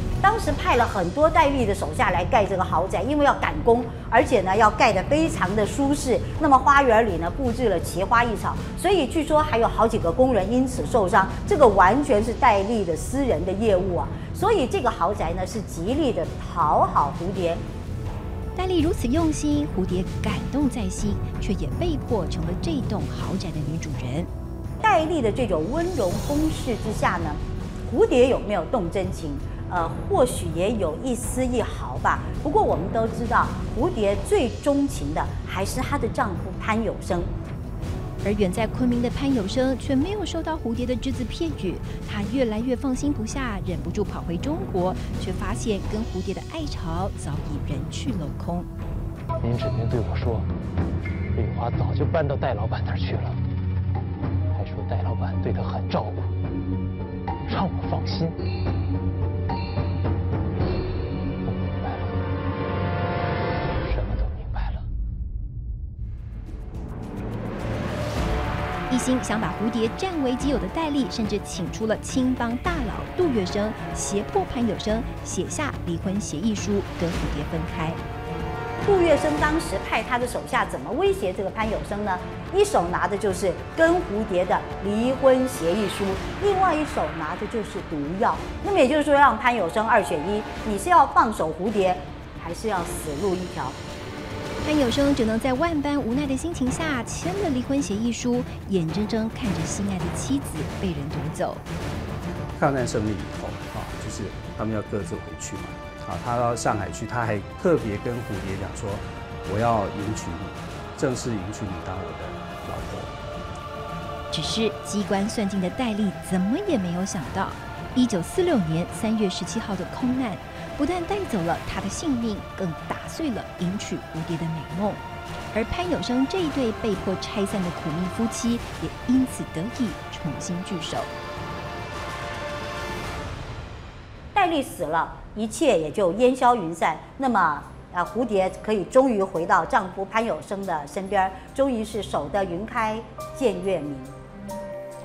当时派了很多戴笠的手下来盖这个豪宅，因为要赶工，而且呢要盖得非常的舒适。那么花园里呢布置了奇花异草，所以据说还有好几个工人因此受伤。这个完全是戴笠的私人的业务啊，所以这个豪宅呢是极力的讨好蝴蝶。戴笠如此用心，蝴蝶感动在心，却也被迫成了这栋豪宅的女主人。戴笠的这种温柔攻势之下呢，蝴蝶有没有动真情？呃，或许也有一丝一毫吧。不过我们都知道，蝴蝶最钟情的还是她的丈夫潘有生。而远在昆明的潘有生却没有收到蝴蝶的只字片语，他越来越放心不下，忍不住跑回中国，却发现跟蝴蝶的爱巢早已人去楼空。您指定对我说，瑞华早就搬到戴老板那儿去了，还说戴老板对他很照顾，让我放心。一心想把蝴蝶占为己有的戴笠，甚至请出了青帮大佬杜月笙，胁迫潘有生写下离婚协议书，跟蝴蝶分开。杜月笙当时派他的手下怎么威胁这个潘有生呢？一手拿的就是跟蝴蝶的离婚协议书，另外一手拿的就是毒药。那么也就是说，让潘有生二选一，你是要放手蝴蝶，还是要死路一条？潘有生只能在万般无奈的心情下签了离婚协议书，眼睁睁看着心爱的妻子被人夺走。抗战胜利以后啊，就是他们要各自回去嘛。啊，他到上海去，他还特别跟蝴蝶讲说：“我要迎娶你，正式迎娶你当我的老婆。”只是机关算尽的戴笠怎么也没有想到，一九四六年三月十七号的空难。不但带走了他的性命，更打碎了迎娶蝴蝶的美梦。而潘有生这一对被迫拆散的苦命夫妻，也因此得以重新聚首。戴笠死了，一切也就烟消云散。那么，啊，蝴蝶可以终于回到丈夫潘有生的身边，终于是守得云开见月明。